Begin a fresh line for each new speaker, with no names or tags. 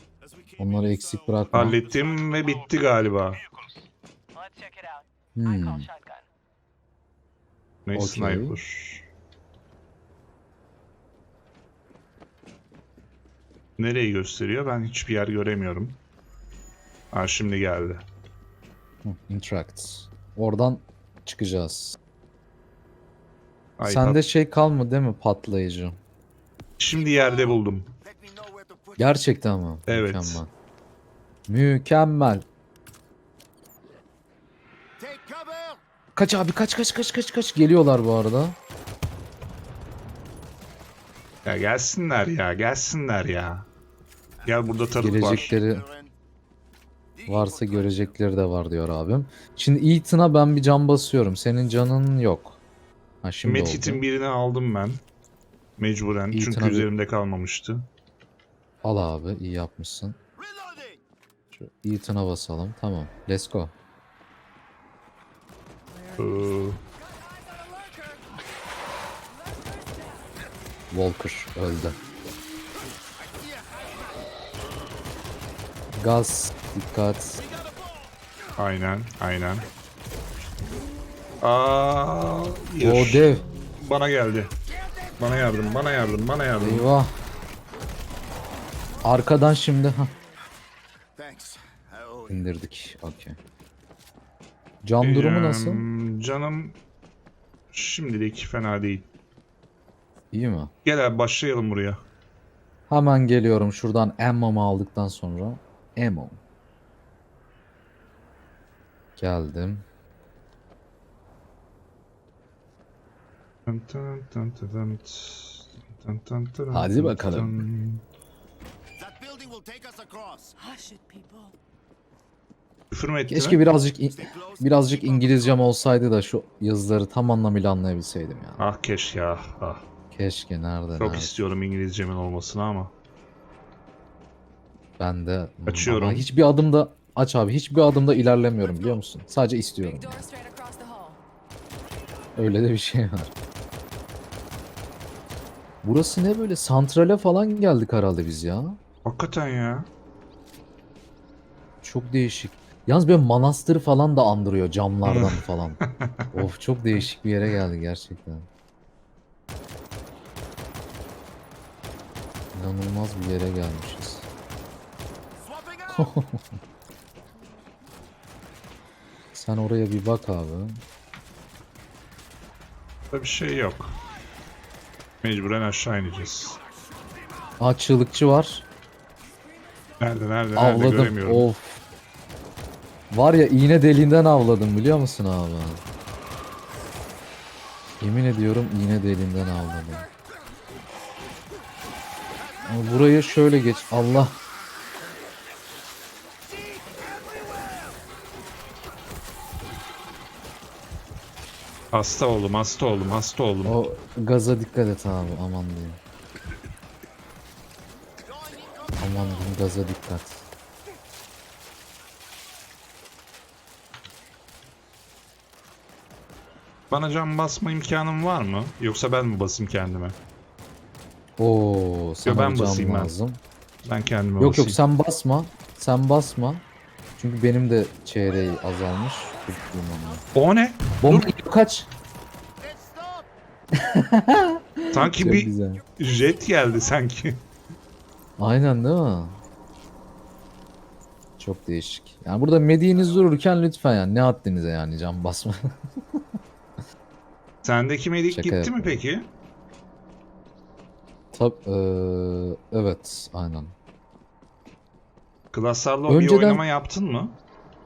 Onları eksik bırakma.
Hallettim ve bitti galiba.
Let's check it out.
Hmm.
Ne
Okey.
sniper. Nereyi gösteriyor? Ben hiçbir yer göremiyorum. Ha şimdi geldi.
Hı, Interact. Oradan çıkacağız.
Ay,
Sende şey kalmadı değil mi patlayıcı?
Şimdi yerde buldum.
Gerçekten mi?
Evet.
Mükemmel. Mükemmel.
Take cover!
Kaç abi kaç kaç kaç kaç kaç geliyorlar bu arada.
Ya gelsinler ya, gelsinler ya. Gel burada tarık var.
Gelecekleri varsa görecekleri de var diyor abim. Şimdi Ethan'a ben bir can basıyorum. Senin canın yok. Ha şimdi
Medkit'in
oldu.
birini aldım ben. Mecburen.
İyi,
çünkü
tabii.
üzerimde kalmamıştı.
Al abi iyi yapmışsın. Şu Ethan'a basalım. Tamam. Let's go.
Ee,
Walker öldü. Gaz dikkat.
aynen, aynen. Aa,
O dev.
Bana geldi. Bana yardım, bana yardım, bana yardım.
Eyvah. Arkadan şimdi. Hah.
Thanks. Thanks. I owe you.
İndirdik. Okey. Can durumu nasıl?
Canım şimdilik fena değil.
İyi mi?
Gel abi başlayalım buraya.
Hemen geliyorum şuradan ammo'mu aldıktan sonra. Ammo. Geldim. Hadi bakalım.
tın.
That building will take us across.
Hush it, people.
Küfür mü ettiler?
Keşke birazcık in-
Stay close.
birazcık İngilizcem olsaydı da şu yazıları tam anlamıyla anlayabilseydim ya.
Ah keşke ah. ah.
Keşke nerede
Çok
nerede.
istiyorum İngilizcemin olmasını ama.
Ben de
Açıyorum.
Ama hiçbir adımda aç abi hiçbir adımda ilerlemiyorum biliyor musun? Sadece istiyorum.
Big door straight across the hall.
Öyle de bir şey var. Burası ne böyle? Santrale falan geldik herhalde biz ya.
Hakikaten ya.
Çok değişik. Yalnız böyle manastır falan da andırıyor camlardan falan. of çok değişik bir yere geldi gerçekten. İnanılmaz bir yere gelmişiz. Sen oraya bir bak abi.
Burada bir şey yok. Mecburen aşağı ineceğiz.
Aa çığlıkçı var.
Nerede nerede nerede
Avladım.
göremiyorum.
Of. Var ya iğne deliğinden avladım biliyor musun abi? Yemin ediyorum iğne deliğinden avladım. Burayı şöyle geç. Allah.
Hasta oldum hasta oldum hasta oldum.
O gaza dikkat et abi aman diyeyim. Aman diyeyim gaza dikkat.
Bana cam basma imkanım var mı? Yoksa ben mi basayım kendime?
Oo sana
ben
bir cam
basayım ben.
lazım.
Ben kendime
Yok
basayım.
yok sen basma. Sen basma. Çünkü benim de çeyreği azalmış. Ondan.
O ne?
Bomba kaç.
Let's stop.
Sanki
Çok
bir
güzel.
jet geldi sanki.
Aynen değil mi? Çok değişik. Yani burada mediğiniz dururken lütfen yani ne haddinize yani cam basma.
Sendeki medik
Şaka
gitti mi
yapıyorum.
peki?
Tab eee, evet aynen.
Klaslarla o bir
Önceden-
oynama yaptın mı?